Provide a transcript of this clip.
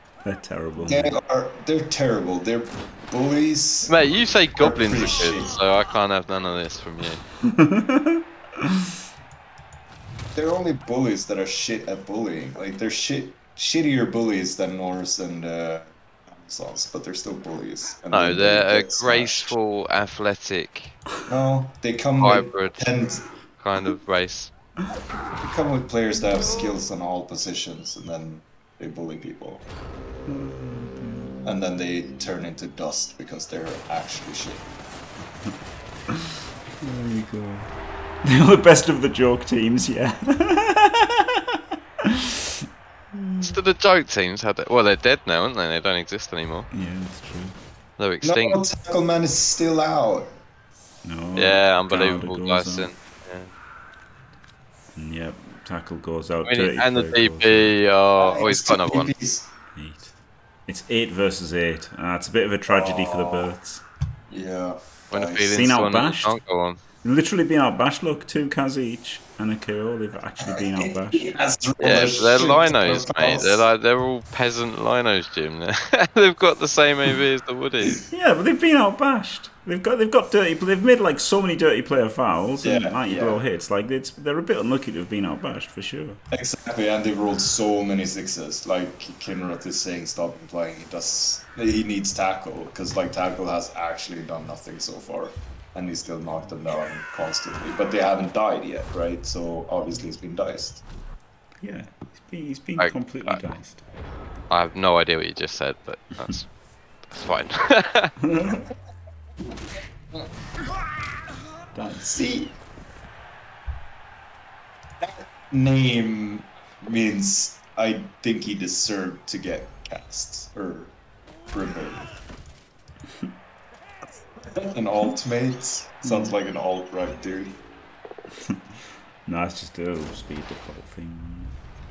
they're terrible. They are. They're terrible. They're bullies. Mate, you say goblins pretty are good, shit. so I can't have none of this from you. They're only bullies that are shit at bullying. Like they're shit, shittier bullies than Norse and uh, Amazons, but they're still bullies. And No, then they they're a get smashed. graceful, athletic No, they come Hybrid. with ten, kind of race. they come with players that have skills on all positions, and then they bully people. And then they turn into dust because they're actually shit. There you go. They're the best of the joke teams, yeah. Still, the joke teams had it. Well, they're dead now, aren't they? They don't exist anymore. yeah, that's true. They're No, extinct. Tackle Man is still out. No. yeah, unbelievable, goes Dyson. out. Yep, tackle goes out. I mean, and the DP. Oh, oh, he's It's got another one. Eight. It's eight versus eight. Ah, it's a bit of a tragedy for the Oh. birds. Yeah. When a nice. feeling's Seen the one outbashed? go on. Literally been outbashed. Look, two cas each and a KO. They've actually been outbashed. Yes, Yeah, they're shit linos, mate. They're like they're all peasant linos, Jim. They've got the same AV as the Woodies. Yeah, but they've been outbashed. They've got they've got dirty. They've made like so many dirty player fouls and Yeah, ninety yeah. blow hits. Like it's they're a bit unlucky to have been outbashed for sure. Exactly, and they've rolled so many sixes. Like Kinroth is saying, stop him playing. He does. He needs tackle because like tackle has actually done nothing so far, and he still knocked them down constantly. But they haven't died yet, right? So obviously he's been diced. Yeah, he's been he's been I- completely I- diced. I have no idea what you just said, but that's that's fine. Diced. See, that name means I think he deserved to get cast or removed. An ultimate? sounds like an alt right dude. No, it's just it'll just be a default thing.